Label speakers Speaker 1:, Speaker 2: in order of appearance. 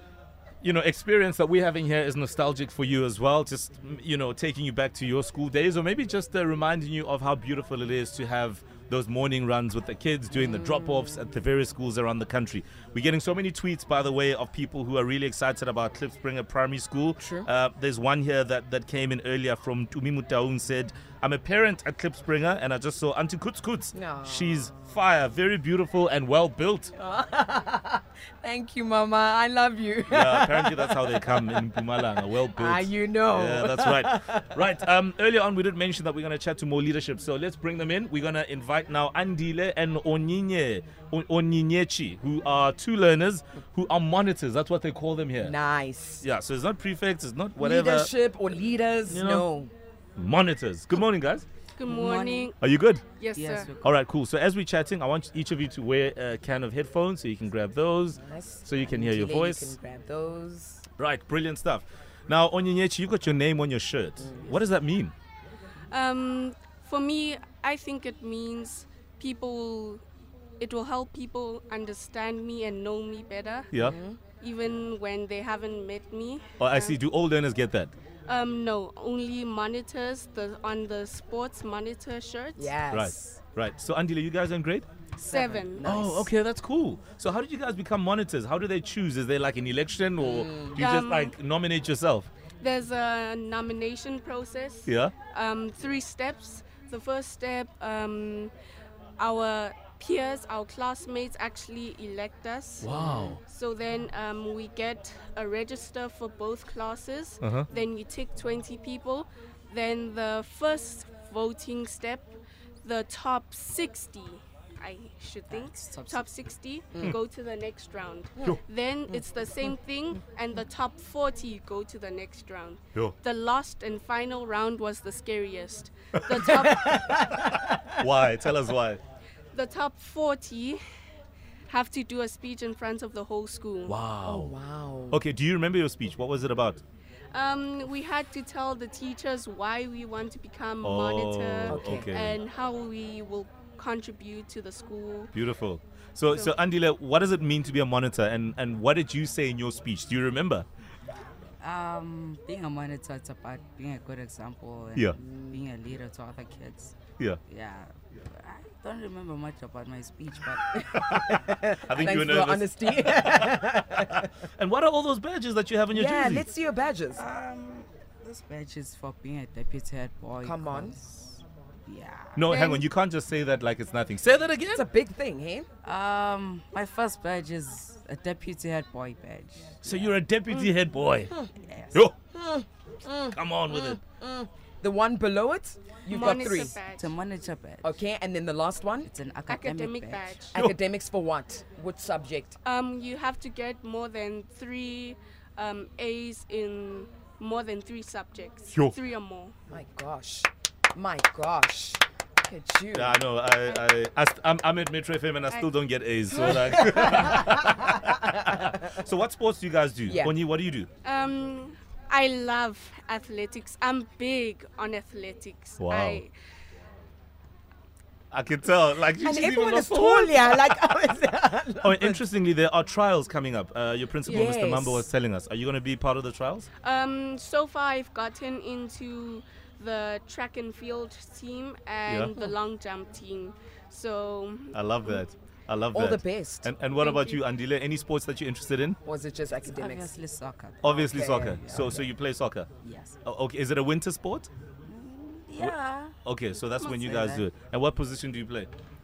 Speaker 1: you know experience that we're having here is nostalgic for you as well. Just m- you know, taking you back to your school days, or maybe just uh, reminding you of how beautiful it is to have those morning runs with the kids, doing the drop-offs at the various schools around the country. We're getting so many tweets, by the way, of people who are really excited about Clipspringer Primary School.
Speaker 2: True.
Speaker 1: Uh, there's one here that, that came in earlier from Tumimu Taung said, I'm a parent at Clipspringer and I just saw Auntie Kutz Kutz.
Speaker 2: No. Oh.
Speaker 1: She's fire, very beautiful and well built.
Speaker 2: Thank you, Mama. I love you.
Speaker 1: Yeah, apparently that's how they come in Pumalanga, well built.
Speaker 2: Ah, you know.
Speaker 1: Yeah, that's right. Right. Um, earlier on, we did mention that we're going to chat to more leadership. So let's bring them in. We're going to invite now Andile and Onyinye, O- Onyinyechi, who are two learners who are monitors. That's what they call them here.
Speaker 2: Nice.
Speaker 1: Yeah, so it's not prefects, it's not whatever.
Speaker 2: Leadership or leaders?
Speaker 1: You know.
Speaker 2: No.
Speaker 1: Monitors. Good morning, guys.
Speaker 3: Good
Speaker 2: morning.
Speaker 3: morning.
Speaker 1: Are you good?
Speaker 3: Yes,
Speaker 2: Yes.
Speaker 3: sir.
Speaker 1: All right, cool. So as we're chatting, I want each of you to wear a can of headphones so you can grab those.
Speaker 2: Nice.
Speaker 1: So you can hear your
Speaker 2: Lady
Speaker 1: voice.
Speaker 2: can grab those.
Speaker 1: Right, brilliant stuff. Now, Onyenyechi, you got your name on your shirt.
Speaker 2: Mm.
Speaker 1: What does that mean?
Speaker 3: Um, for me, I think it means people. It will help people understand me and know me better,
Speaker 1: Yeah.
Speaker 2: Mm-hmm.
Speaker 3: even when they haven't met me.
Speaker 1: Oh, I see. Do all learners get that?
Speaker 3: Um, no, only monitors the on the sports monitor shirts.
Speaker 2: Yes.
Speaker 1: Right, right. So, Andile, you guys are in grade?
Speaker 3: seven.
Speaker 2: Nice.
Speaker 1: Oh, okay, that's cool. So, how did you guys become monitors? How do they choose? Is there like an election or
Speaker 2: Mm.
Speaker 1: do you just
Speaker 3: Um,
Speaker 1: like nominate yourself?
Speaker 3: There's a nomination process.
Speaker 1: Yeah.
Speaker 3: um, three steps. The first step, um, our peers, our classmates actually elect us.
Speaker 1: Wow.
Speaker 3: So then um, we get a register for both classes.
Speaker 1: Uh-huh.
Speaker 3: Then you take 20 people. Then the first voting step, the top 60, I should think,
Speaker 2: Nice, top
Speaker 3: top, 60 go to the next round.
Speaker 1: Yo.
Speaker 3: Then it's the same thing, and the top 40 go to the next round.
Speaker 1: Yo.
Speaker 3: The last and final round was the scariest. The top,
Speaker 1: Why? Tell us why.
Speaker 3: the top 40 have to do a speech in front of the whole school.
Speaker 2: Oh,
Speaker 1: Wow.
Speaker 2: wow.
Speaker 1: Okay, do you remember your speech? What was it about?
Speaker 3: Um, we had to tell the teachers why we want to become
Speaker 1: Oh,
Speaker 3: monitor
Speaker 2: Okay.
Speaker 1: okay.
Speaker 3: and how we will contribute to the school.
Speaker 1: Beautiful. So, so Andile, what does it mean to be a monitor, and and what did you say in your speech? Do you remember?
Speaker 4: Um, being a monitor, it's about being a good example and
Speaker 1: Yeah.
Speaker 4: being a leader to other kids.
Speaker 1: Yeah,
Speaker 4: Yeah. I don't remember much about my speech, but
Speaker 1: I think you
Speaker 2: Thanks
Speaker 1: were
Speaker 2: for
Speaker 1: nervous.
Speaker 2: your honesty.
Speaker 1: And what are all those badges that you have on your
Speaker 2: yeah,
Speaker 1: jersey?
Speaker 2: let's see your badges.
Speaker 4: um, this badge is for being a deputy head boy.
Speaker 2: Come on.
Speaker 4: 'cause- Yeah.
Speaker 1: no, hang
Speaker 3: Then-
Speaker 1: on. You can't just say that like it's nothing. Say that again.
Speaker 2: It's a big thing, hey?
Speaker 4: Um, my first badge is a deputy head boy badge.
Speaker 1: So you're a
Speaker 2: Mm.
Speaker 1: deputy head boy.
Speaker 4: Yes.
Speaker 1: Yo. Come on
Speaker 2: Mm.
Speaker 1: with it.
Speaker 2: The one below it, you've
Speaker 3: monitor
Speaker 2: got three.
Speaker 3: badge.
Speaker 4: It's a monitor badge.
Speaker 2: Okay, and then the last one,
Speaker 4: It's an academic,
Speaker 3: Academic badge.
Speaker 2: academics for what? Which subject?
Speaker 3: Um, you have to get more than three um, A's in more than three subjects,
Speaker 1: Yo.
Speaker 3: three or more.
Speaker 2: My gosh. My gosh. Look at you.
Speaker 1: Yeah, I know. I, I, I st- I'm, I'm at Metro FM and I still don't get A's. So like. so what sports do you guys do?
Speaker 2: Yeah.
Speaker 1: Onyi, what do you do?
Speaker 3: Um, I love athletics. I'm big on athletics.
Speaker 1: Wow.
Speaker 3: I,
Speaker 1: I can tell. Like you
Speaker 2: and
Speaker 1: just even
Speaker 2: everyone
Speaker 1: got
Speaker 2: is
Speaker 1: forward.
Speaker 2: tall, yeah. Like, how is that?
Speaker 1: Oh, and interestingly, there are trials coming up. Uh, your principal, Mr. Mambo,
Speaker 2: Yes.
Speaker 1: was telling us. Are you going to be part of the trials?
Speaker 3: um, so far I've gotten into the track and field team and the long jump team. So
Speaker 1: I love that. I love
Speaker 2: All
Speaker 1: that.
Speaker 2: the best.
Speaker 1: And, and what
Speaker 3: Thank
Speaker 1: about you.
Speaker 3: you.
Speaker 1: Andile? Any sports that you're interested in?
Speaker 2: Was it just academics?
Speaker 4: Obviously soccer.
Speaker 1: Obviously
Speaker 2: Okay.
Speaker 1: soccer. So, so you play soccer.
Speaker 4: Yes.
Speaker 1: O- okay. Is it a winter sport?
Speaker 4: Yeah.
Speaker 1: Okay. So that's when you
Speaker 4: say
Speaker 1: guys
Speaker 4: that.
Speaker 1: do it. And what position do you play?